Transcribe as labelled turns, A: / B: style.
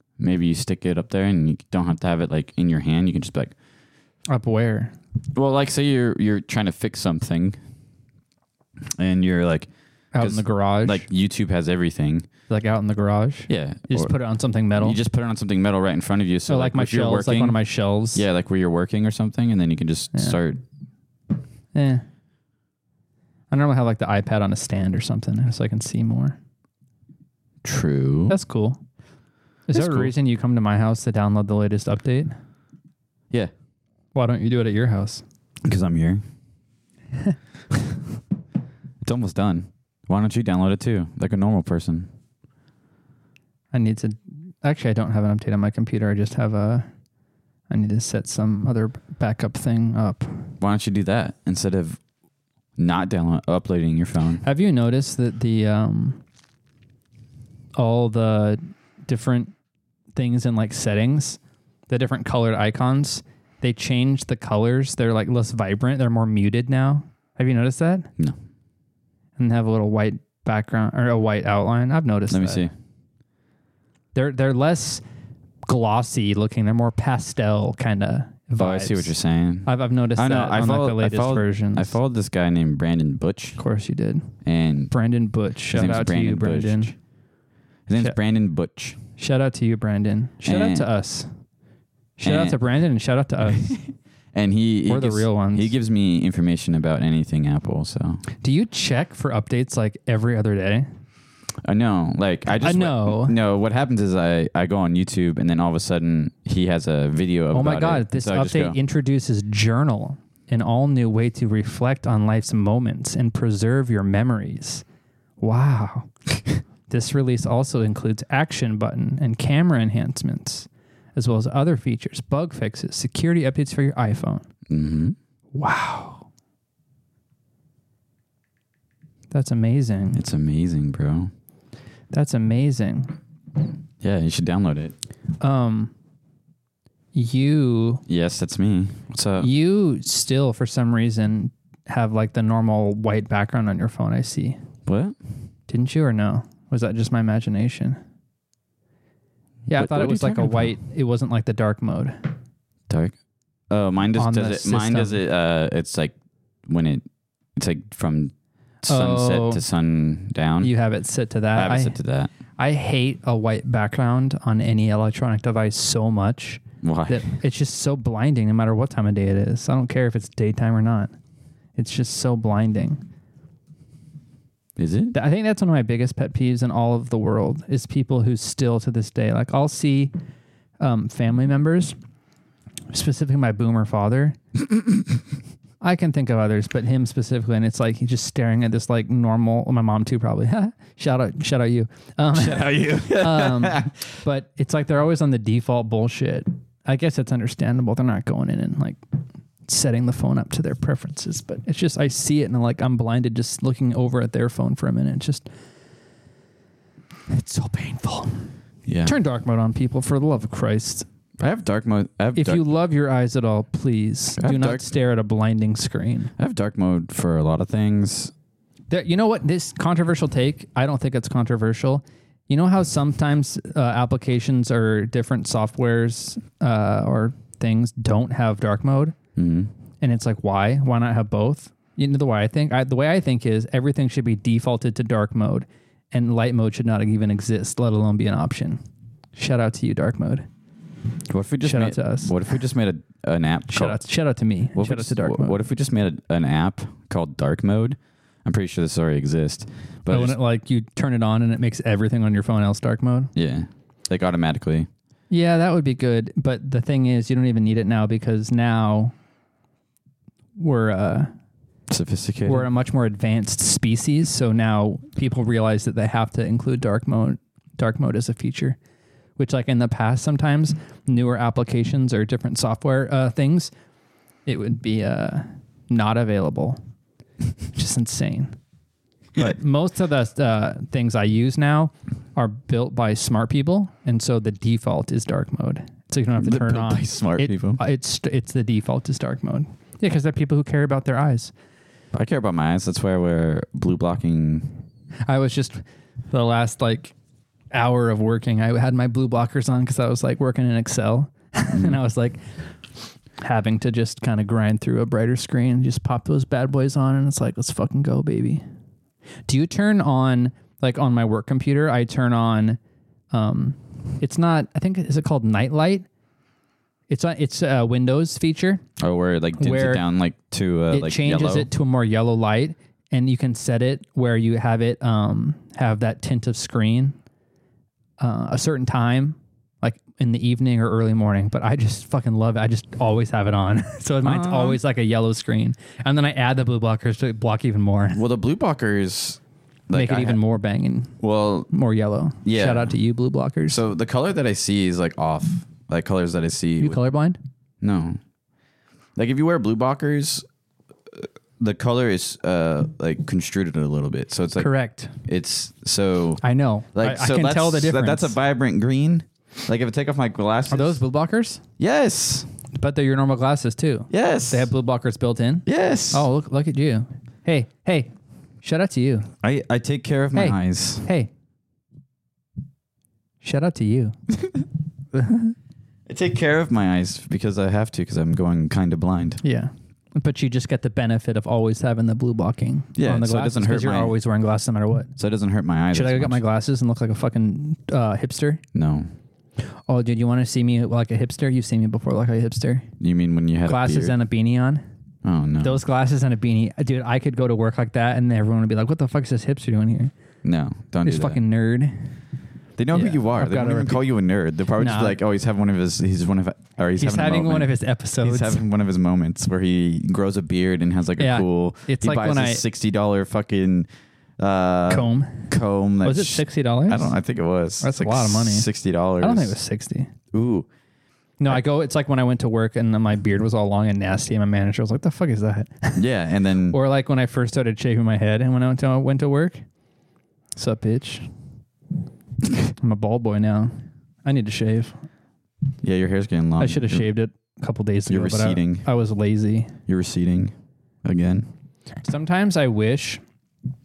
A: maybe you stick it up there and you don't have to have it like in your hand. You can just be like
B: up where,
A: well, like say you're you're trying to fix something and you're like
B: out in
A: 'Cause,
B: the garage,
A: like YouTube has everything.
B: like out in the garage.
A: Yeah.
B: You just
A: Or-
B: put it on something metal.
A: You just put it on something metal right in front of you. So
B: so like, my
A: if you're
B: shelves, like
A: working-
B: one of my shelves.
A: Yeah, like where you're working or something, and then you can just
B: Yeah.
A: start.
B: Eh. I normally have like the iPad on a stand or something so I can see more.
A: True.
B: That's cool. Is
A: That's
B: there
A: cool.
B: a reason you come to my house to download the latest update?
A: yeah,
B: Why don't you do it at your house?
A: because I'm here. it's almost done. Why don't you download it too, like a normal person?
B: I need to. Actually, I don't have an update on my computer. I just have a. I need to set some other backup thing up.
A: Why don't you do that instead of not download uploading your phone?
B: Have you noticed that the um, all the different things in like settings, the different colored icons, they change the colors. They're like less vibrant. They're more muted now. Have you noticed that?
A: No.
B: and have a little white background or a white outline. I've noticed.
A: Let me
B: that.
A: see.
B: They're they're less glossy looking. They're more pastel kind of.
A: Oh, I see what you're saying.
B: I've I've noticed
A: I know.
B: that
A: I
B: on
A: followed-
B: like
A: I
B: the latest
A: followed-
B: versions.
A: I followed this guy named Brandon Butch,
B: Of course you did.
A: and
B: Brandon Butch.
A: his
B: Shout
A: name's
B: out to you,
A: Brandon Butch.
B: Brandon.
A: His name's
B: Shit.
A: Brandon Butch.
B: Shout out to you, Brandon. Shout out
A: And-
B: to us. Shout out
A: and-
B: to Brandon and shout out to us.
A: And he, he
B: We're the
A: gives-
B: real ones.
A: He gives me information about anything Apple. So
B: Do you check for updates like every other day?
A: I know, like I just
B: know.
A: No, what happens is I I go on YouTube and then all of a sudden he has a video.
B: oh my
A: about
B: God,
A: it,
B: this
A: so I just
B: update
A: go,
B: introduces Journal, an all new way to reflect on life's moments and preserve your memories. Wow. this release also includes action button and camera enhancements, as well as other features, bug fixes, security updates for your iPhone.
A: Mhm.
B: Wow. That's amazing.
A: It's amazing, bro.
B: That's amazing.
A: Yeah, you should download it.
B: Um, you
A: Yes, that's me. What's up?
B: you still for some reason have like the normal white background on your phone. I see.
A: What?
B: Didn't you or no? Was that just my imagination? Yeah, I
A: What-
B: thought
A: what
B: it
A: are
B: was
A: you
B: like a
A: talking about?
B: white. It wasn't like the dark mode.
A: Dark. Oh, mine just
B: On
A: does
B: the
A: it. Mine does
B: system.
A: it. Uh, it's like when it. It's like from sunset
B: Oh.
A: to sundown.
B: You have it set to
A: I
B: that.
A: have
B: I,
A: it set to that.
B: I hate a white background on any electronic device so much
A: Why?
B: that it's just so blinding no matter what time of day it is. I don't care if it's daytime or not. It's just so blinding.
A: Is it?
B: Th- I think that's one of my biggest pet peeves in all of the world is people who still to this day, like I'll see um, family members, specifically my boomer father. I can think of others, but him specifically, and it's like he's just staring at this like normal. My mom too, probably. shout out, shout out you. Um,
A: How you?
B: um, but it's like they're always on the default bullshit. I guess that's understandable. They're not going in and like setting the phone up to their preferences, but it's just I see it and I'm like I'm blinded just looking over at their phone for a minute. It's just it's so painful.
A: yeah.
B: Turn dark mode on, people, for the love of Christ.
A: I have dark mode. I have
B: If
A: dark,
B: you love your eyes at all, please
A: I have
B: do not
A: dark-
B: stare at a blinding screen.
A: I have dark mode for a lot of things.
B: There, you know what? This controversial take, I don't think it's controversial. You know how sometimes uh, applications or different softwares uh, or things don't have dark mode,
A: Mm-hmm.
B: and it's like, why? Why not have both? You know the way I think. I, the way I think is everything should be defaulted to dark mode, and light mode should not even exist, let alone be an option. Shout out to you, dark mode.
A: What if we just
B: Shout out
A: made,
B: to us.
A: What if we just made a, an app?
B: Shout
A: called-
B: out, shout out to me.
A: What if, we
B: shout out
A: just-
B: to dark
A: what,
B: mode.
A: what if we just made a, an app called Dark Mode? I'm pretty sure this already exists, but
B: Oh,
A: I
B: when
A: just-
B: it, like you turn it on and it makes everything on your phone else dark mode.
A: yeah, like automatically.
B: Yeah, that would be good. But the thing is, you don't even need it now because now we're uh,
A: Sophisticated.
B: we're a much more advanced species. So now people realize that they have to include dark mode dark mode as a feature, which like in the past, sometimes newer applications or different software uh, things, it would be uh, not available. Just insane. But most of the uh, things I use now are built by smart people, and so the default is dark mode. So you don't have to turn
A: Built
B: it on
A: by smart
B: It-
A: people.
B: uh, It's it's the default is dark mode. Yeah, because they're people who care about their eyes.
A: I care about my eyes. That's why I wear blue blocking.
B: I was just the last like hour of working. I had my blue blockers on because I was like working in Excel, and I was like having to just kind of grind through a brighter screen. Just pop those bad boys on, and it's like let's fucking go, baby. Do you turn on like on my work computer? I turn on. Um, it's not. I think is it called Nightlight? It's on. It's a Windows feature
A: Oh, where it like dims
B: Where
A: it down like to uh,
B: it
A: like
B: changes
A: yellow.
B: it to a more yellow light and you can set it where you have it um, have that tint of screen uh, a certain time like in the evening or early morning but i just fucking love it i just always have it on so mine's
A: Um.
B: always like a yellow screen and then i add the blue blockers to block even more
A: Well, the blue blockers
B: make it even more banging
A: well.
B: more yellow
A: Yeah.
B: shout out to you blue blockers
A: So the color that I see is like off. Like colors that I see.
B: you
A: with-
B: colorblind
A: No. Like if you wear blue blockers, uh, the color is uh like construed a little bit. So it's like
B: correct
A: it's so
B: i know
A: like
B: I,
A: so
B: I can
A: that's,
B: tell the
A: that-
B: difference
A: that's a vibrant green. Like if I take off my glasses,
B: are those blue blockers
A: yes,
B: but they're your normal glasses too
A: yes,
B: they have blue blockers built in
A: yes.
B: Oh, look, look at you. Hey, hey, Shout out to you.
A: I, I take care of my
B: Hey.
A: eyes.
B: Hey. Shout out to you.
A: I take care of my eyes because I have to because I'm going kind of blind.
B: Yeah. But you just get the benefit of always having the blue blocking
A: Yeah,
B: on the
A: so it
B: glasses
A: doesn't hurt
B: you're
A: my-
B: always wearing glasses no matter what.
A: So it doesn't hurt my eyes.
B: Should I
A: as
B: go get my
A: much.
B: glasses and look like a fucking uh, hipster?
A: No.
B: Oh, dude, you want to see me like a hipster? You've seen me before like a hipster.
A: You mean when you had
B: Glasses
A: a beard?
B: and a beanie on.
A: Oh no.
B: Those glasses and a beanie, uh, dude. I could go to work like that, and everyone would be like, "What the fuck is this hipster doing here?
A: no, don't
B: This
A: do that.
B: fucking nerd."
A: They know
B: Yeah,
A: who you are.
B: I've
A: they
B: got
A: don't
B: a
A: even
B: repu-
A: call you a nerd. They're probably just
B: Nah.
A: like, oh, he's having one of his. He's one of or he's,
B: He's, having,
A: having, a
B: one of
A: moment.
B: his episodes.
A: He's having one of his moments where he grows a beard and has like
B: Yeah.
A: a cool.
B: It's
A: he
B: like
A: buys
B: when
A: a
B: I-
A: sixty dollar fucking uh,
B: comb.
A: Comb. That
B: Was it
A: sh-
B: sixty dollars?
A: I don't. I think it was.
B: That's
A: It's
B: a lot of money.
A: Sixty dollars.
B: I don't think it was sixty.
A: Ooh,
B: No, I go. It's like when I went to work and my beard was all long and nasty, and my manager was like, "The fuck is that?"
A: yeah, and then
B: Or like when I first started shaving my head and when I went to, went to work. Sup, bitch? I'm a bald boy now. I need to shave.
A: yeah, your hair's getting long.
B: I should have
A: Um, You're-
B: shaved it a couple days ago.
A: You're
B: but I-
A: receding.
B: I was lazy.
A: You're receding again.
B: Sometimes I wish